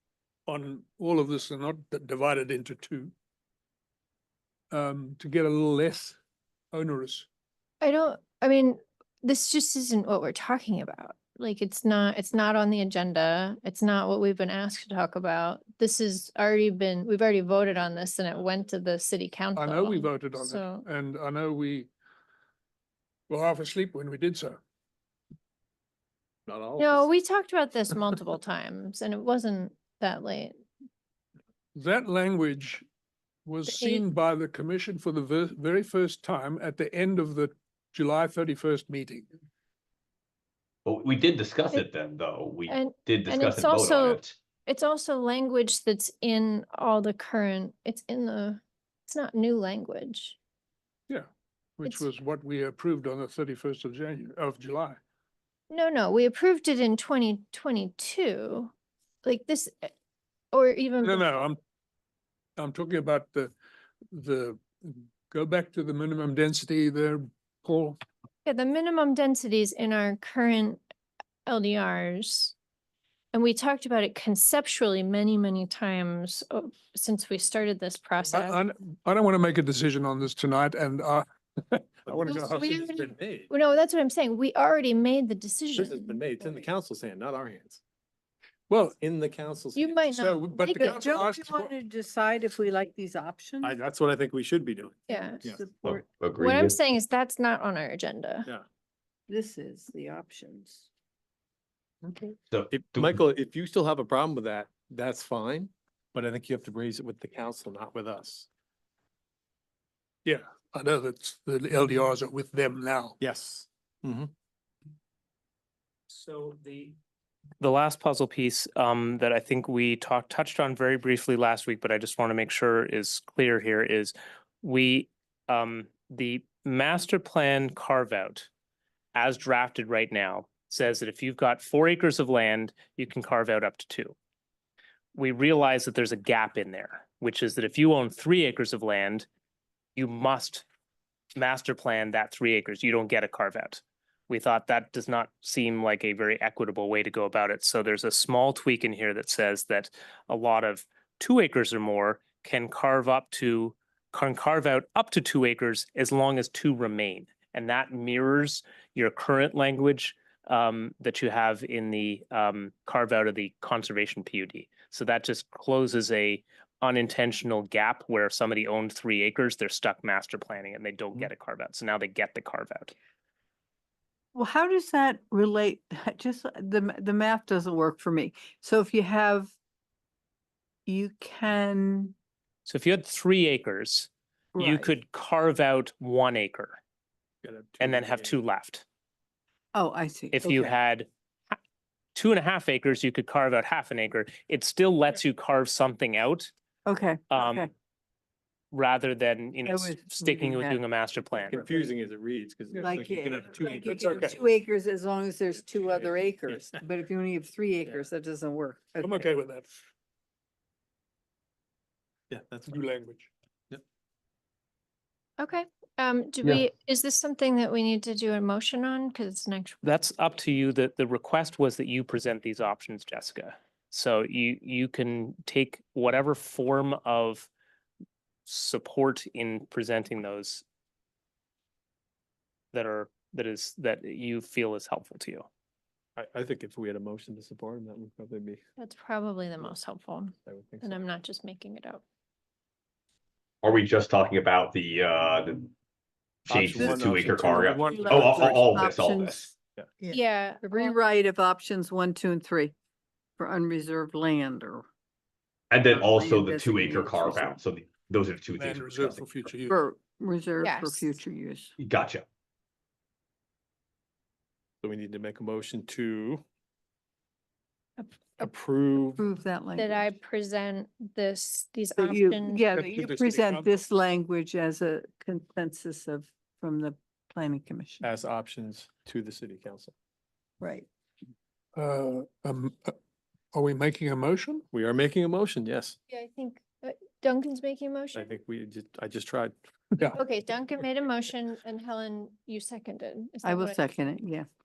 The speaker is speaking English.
on all of this and not d- divide it into two. Um, to get a little less onerous. I don't, I mean, this just isn't what we're talking about. Like, it's not, it's not on the agenda. It's not what we've been asked to talk about. This has already been, we've already voted on this and it went to the city council. I know we voted on So, it and I know we were half asleep when we did so. Not all. of no, us. we talked about this multiple times and it wasn't that late. That language was The e eight- seen by the commission for the ver- very first time at the end of the July thirty-first meeting. But we did discuss It- it then, though. We And did and it's discuss and vote on also- it. it's also language that's in all the current, it's in the, it's not new language. Which It's- was what we approved on the thirty-first of January, of July. No, no, we approved it in twenty twenty-two, like this, eh, or even. No, bef- no, I'm, I'm talking about the, the, go back to the minimum density there, Paul. Yeah, the minimum densities in our current LDRs. And we talked about it conceptually many, many times oh, since we started this I, process. I don't- I don't want to make a decision on this tonight and uh, I, I want to No, go. so home. we Decision's already- been made. Well, No, that's what I'm saying. We already made the Decision's been decision. made. It's in the council's hand, not our hands. Well, In the council's. You hand. might so, not, but the take it. council Don't you asked for- want to decide if we like these options? I, that's what I think we should be doing. yeah. Yeah. Oh, Support, Agreed. What I'm saying is that's not on our agenda. Yeah. this is the options. So, If, do- Michael, if you still have a problem with that, that's fine, but I think you have to raise it with the council, not with us. yeah, I know that the LDRs are with them now. Yes. So the. The last puzzle piece um that I think we talked touched on very briefly last week, but I just want to make sure is clear here is we um the master plan carve out as drafted right now says that if you've got four acres of land, you can carve out up to two. We realize that there's a gap in there, which is that if you own three acres of land, you must master plan that three acres. You don't get a carve out we thought that does not seem like a very equitable way to go about it. So there's a small tweak in here that says that a lot of two acres or more can carve up to, can carve out up to two acres as long as two remain. And that mirrors your current language um, that you have in the um, carve out of the conservation PUD. So that just closes a unintentional gap where if somebody owned three acres, they're stuck master planning and they don't get a carve out. So now they get the carve out. Well, how does that relate? Just uh, the, ma- the math doesn't work for me. So if you have, you can. So if you had three acres, you right. could carve out one acre Gotta have two and then in have hand. two left. Oh, I see. If you Okay. had ha- two and a half acres, you could carve out half an acre. It still lets you carve something out Okay, um, okay. rather than, you I know, s- was sticking reading with that. doing a master plan. Confusing as it reads, because. Like, you can yeah, have two like you acres. can have Okay. two acres as long as there's two other acres, Yes. but if you only have three Yeah. acres, that doesn't work. I'm okay with that Yeah, that's. new language. Okay, um, do Yeah. we, is this something that we need to do a motion on? Cause it's next. That's up to you. The, the request was that you present these options, Jessica. So you, you can take whatever form of support in presenting those that are, that is, that you feel is helpful to you. I, I think if we had a motion to support him, that would probably be, That's probably the most helpful, I would think and so. I'm not just making it up. Are we just talking about the, uh, the change Option to the one, two acre option two, carve out? one- You Oh, love all, all- all of first this, all of options. this. Yeah. Yeah. A well- Rewrite of options one, two, and three for unreserved land or And then Land also the two designation acre or carve out. So the- those are the two things. Land we're reserved for discussing. future use. for reserved for Yes. future use. Gotcha. So we need to make a motion to Ap- ap- approve. Prove that language. That I present this, these So you- options. Yeah, That to that you the city present council. this language as a consensus of, from the planning commission. as options to the city council. Right. Uh, um, uh, are we making a motion? We are making a motion, yes. Yeah, I think uh, Duncan's making a I motion. think we just, I just tried. Okay, Duncan made a motion and Helen, you seconded. Is I that will what it- second it, yeah.